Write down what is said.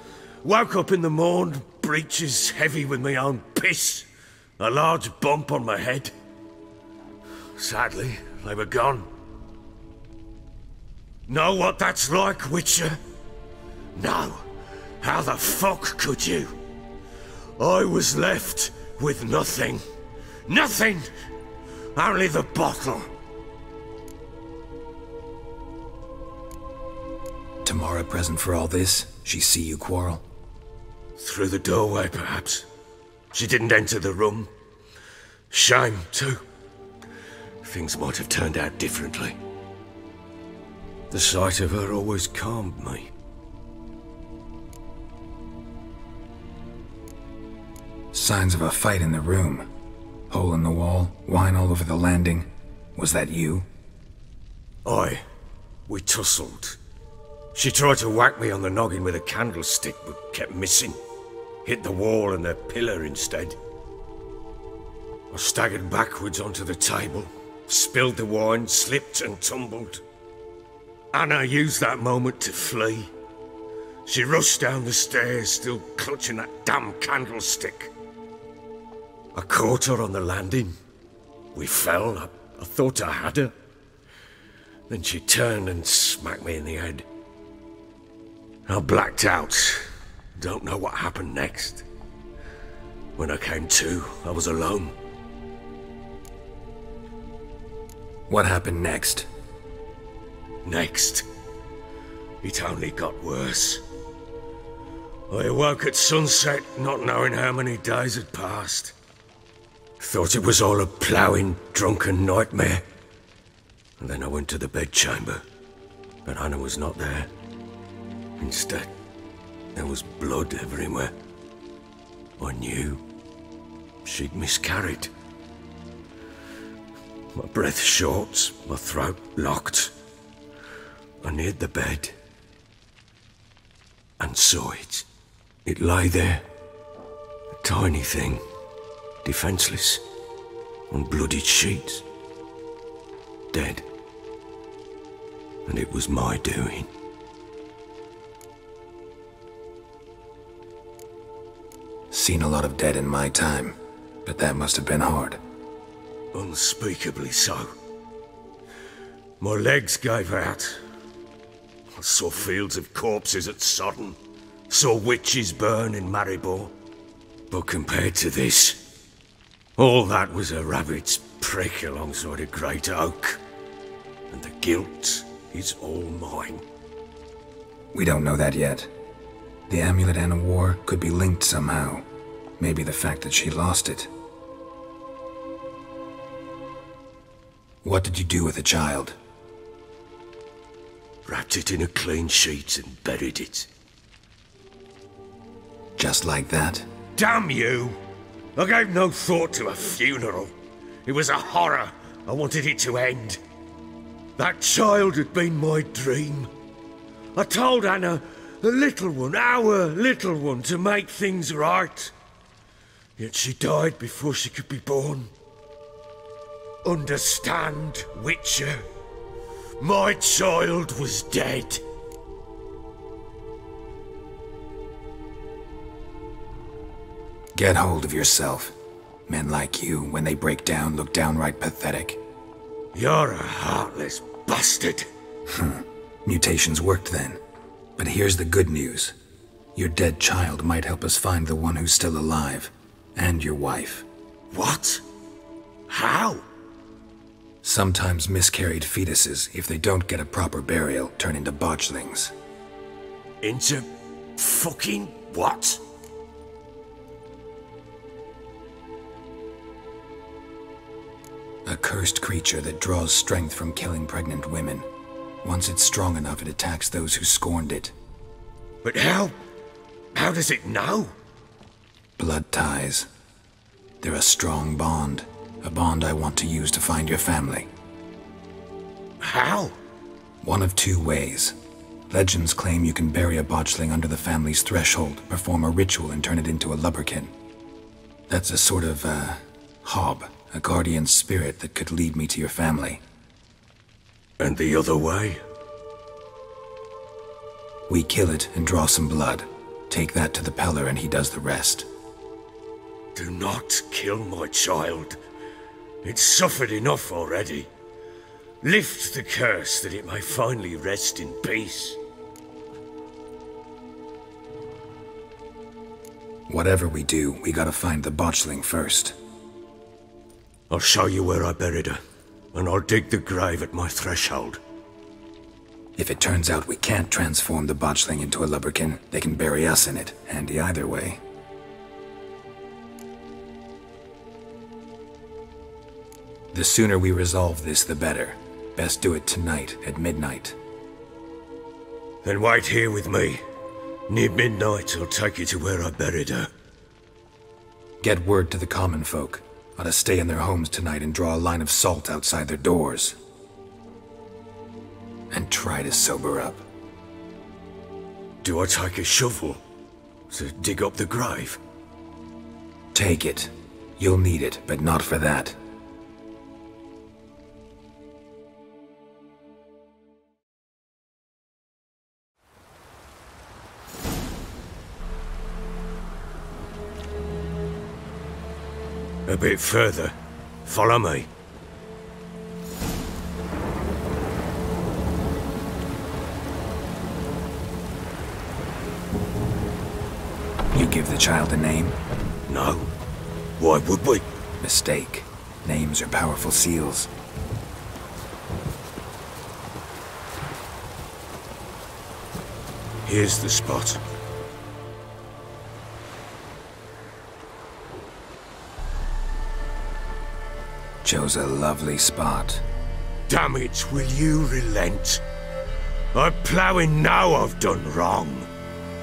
Woke up in the morn, breeches heavy with my own piss. A large bump on my head. Sadly, they were gone. Know what that's like, Witcher? No. How the fuck could you? I was left with nothing. Nothing! Only the bottle. Tamara present for all this? She see you quarrel? Through the doorway, perhaps. She didn't enter the room. Shame, too. Things might have turned out differently. The sight of her always calmed me. Signs of a fight in the room. Hole in the wall, wine all over the landing. Was that you? Aye. We tussled. She tried to whack me on the noggin with a candlestick, but kept missing. Hit the wall and the pillar instead. I staggered backwards onto the table, spilled the wine, slipped and tumbled. Anna used that moment to flee. She rushed down the stairs, still clutching that damn candlestick. I caught her on the landing. We fell. I, I thought I had her. Then she turned and smacked me in the head. I blacked out. Don't know what happened next. When I came to, I was alone. What happened next? Next, it only got worse. I awoke at sunset, not knowing how many days had passed. Thought it was all a ploughing, drunken nightmare. And then I went to the bedchamber, but Anna was not there. Instead, there was blood everywhere. I knew she'd miscarried. My breath short, my throat locked. I neared the bed and saw it. It lay there, a tiny thing, defenseless, on bloodied sheets, dead. And it was my doing. Seen a lot of dead in my time, but that must have been hard. Unspeakably so. My legs gave out. I saw fields of corpses at Sodden. Saw witches burn in Maribor. But compared to this, all that was a rabbit's prick alongside a great oak. And the guilt is all mine. We don't know that yet. The amulet and a war could be linked somehow. Maybe the fact that she lost it. What did you do with the child? Wrapped it in a clean sheet and buried it. Just like that? Damn you! I gave no thought to a funeral. It was a horror. I wanted it to end. That child had been my dream. I told Anna, the little one, our little one, to make things right. Yet she died before she could be born. Understand, Witcher? My child was dead. Get hold of yourself. Men like you, when they break down, look downright pathetic. You're a heartless bastard. Hmm. Mutations worked then. But here's the good news. Your dead child might help us find the one who's still alive. And your wife. What? How? Sometimes miscarried fetuses, if they don't get a proper burial, turn into botchlings. Into fucking what? A cursed creature that draws strength from killing pregnant women. Once it's strong enough, it attacks those who scorned it. But how? How does it know? Blood ties. They're a strong bond. A bond I want to use to find your family. How? One of two ways. Legends claim you can bury a botchling under the family's threshold, perform a ritual, and turn it into a lubberkin. That's a sort of, uh, hob, a guardian spirit that could lead me to your family. And the other way? We kill it and draw some blood. Take that to the Peller and he does the rest. Do not kill my child. It's suffered enough already. Lift the curse that it may finally rest in peace. Whatever we do, we gotta find the botchling first. I'll show you where I buried her, and I'll dig the grave at my threshold. If it turns out we can't transform the botchling into a lubberkin, they can bury us in it. Handy either way. The sooner we resolve this, the better. Best do it tonight, at midnight. Then wait here with me. Near midnight, I'll take you to where I buried her. Get word to the common folk. Ought to stay in their homes tonight and draw a line of salt outside their doors. And try to sober up. Do I take a shovel to dig up the grave? Take it. You'll need it, but not for that. A bit further. Follow me. You give the child a name? No. Why would we? Mistake. Names are powerful seals. Here's the spot. Chose a lovely spot. Damn it, will you relent? I'm ploughing now I've done wrong.